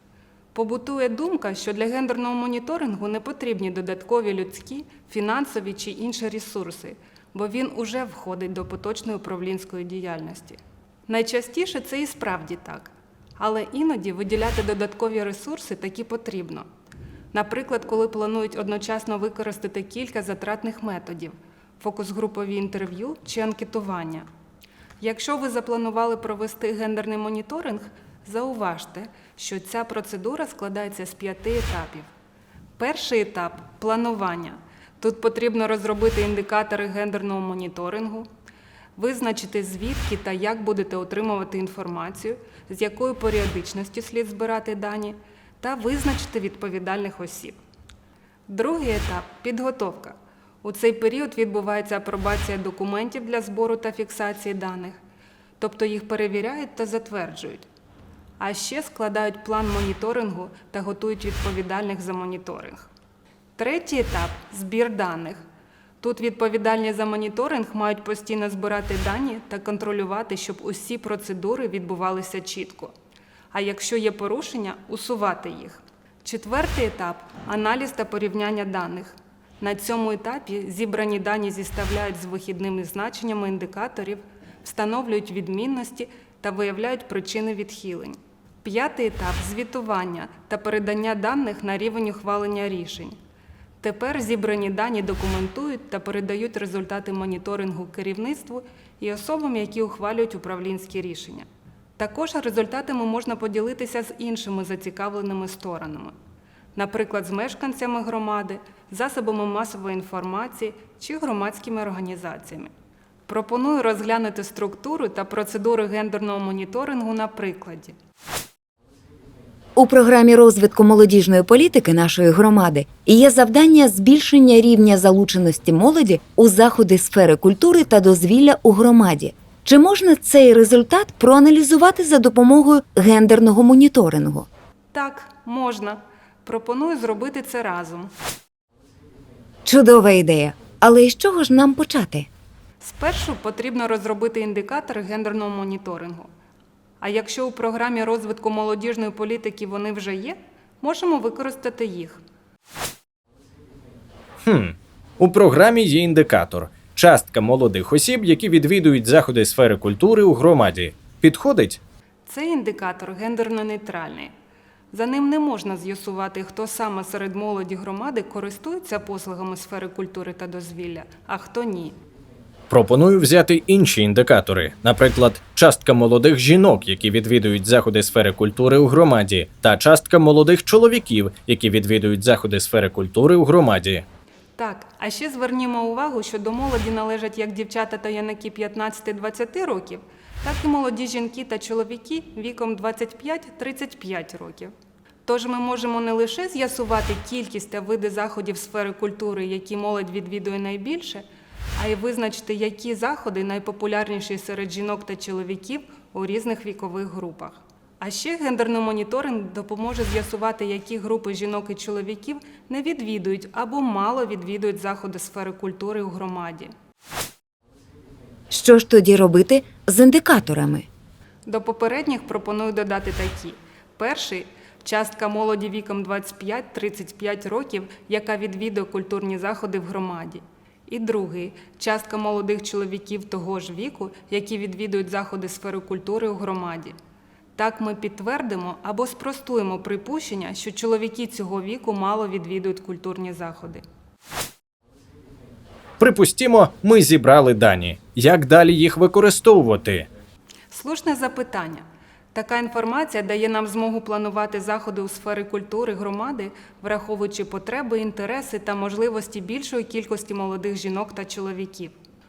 Побутує думка, що для гендерного моніторингу не потрібні додаткові людські, фінансові чи інші ресурси, бо він уже входить до поточної управлінської діяльності. Найчастіше це і справді так, але іноді виділяти додаткові ресурси таки потрібно. Наприклад, коли планують одночасно використати кілька затратних методів фокус-групові інтерв'ю чи анкетування. Якщо ви запланували провести гендерний моніторинг, зауважте, що ця процедура складається з п'яти етапів. Перший етап планування. Тут потрібно розробити індикатори гендерного моніторингу, визначити звідки та як будете отримувати інформацію, з якою періодичністю слід збирати дані, та визначити відповідальних осіб. Другий етап підготовка. У цей період відбувається апробація документів для збору та фіксації даних, тобто їх перевіряють та затверджують. А ще складають план моніторингу та готують відповідальних за моніторинг. Третій етап збір даних. Тут відповідальні за моніторинг мають постійно збирати дані та контролювати, щоб усі процедури відбувалися чітко. А якщо є порушення, усувати їх. Четвертий етап аналіз та порівняння даних. На цьому етапі зібрані дані зіставляють з вихідними значеннями індикаторів, встановлюють відмінності та виявляють причини відхилень. П'ятий етап звітування та передання даних на рівень ухвалення рішень. Тепер зібрані дані документують та передають результати моніторингу керівництву і особам, які ухвалюють управлінські рішення. Також результатами можна поділитися з іншими зацікавленими сторонами, наприклад, з мешканцями громади, засобами масової інформації чи громадськими організаціями. Пропоную розглянути структуру та процедури гендерного моніторингу на прикладі. У програмі розвитку молодіжної політики нашої громади є завдання збільшення рівня залученості молоді у заходи сфери культури та дозвілля у громаді. Чи можна цей результат проаналізувати за допомогою гендерного моніторингу? Так, можна. Пропоную зробити це разом. Чудова ідея. Але з чого ж нам почати? Спершу потрібно розробити індикатори гендерного моніторингу. А якщо у програмі розвитку молодіжної політики вони вже є, можемо використати їх. Хм. У програмі є індикатор частка молодих осіб, які відвідують заходи сфери культури у громаді. Підходить? Цей індикатор гендерно-нейтральний. За ним не можна з'ясувати, хто саме серед молоді громади користується послугами сфери культури та дозвілля, а хто ні. Пропоную взяти інші індикатори, наприклад, частка молодих жінок, які відвідують заходи сфери культури у громаді, та частка молодих чоловіків, які відвідують заходи сфери культури у громаді. Так, а ще звернімо увагу, що до молоді належать як дівчата та юнаки 15-20 років, так і молоді жінки та чоловіки віком 25-35 років. Тож ми можемо не лише з'ясувати кількість та види заходів сфери культури, які молодь відвідує найбільше, а й визначити, які заходи найпопулярніші серед жінок та чоловіків у різних вікових групах. А ще гендерний моніторинг допоможе з'ясувати, які групи жінок і чоловіків не відвідують або мало відвідують заходи сфери культури у громаді. Що ж тоді робити з індикаторами? До попередніх пропоную додати такі: перший частка молоді віком 25-35 років, яка відвідує культурні заходи в громаді. І другий частка молодих чоловіків того ж віку, які відвідують заходи сфери культури у громаді. Так ми підтвердимо або спростуємо припущення, що чоловіки цього віку мало відвідують культурні заходи. Припустімо, ми зібрали дані. Як далі їх використовувати? Слушне запитання. Така інформація дає нам змогу планувати заходи у сфері культури громади, враховуючи потреби, інтереси та можливості більшої кількості молодих жінок та чоловіків.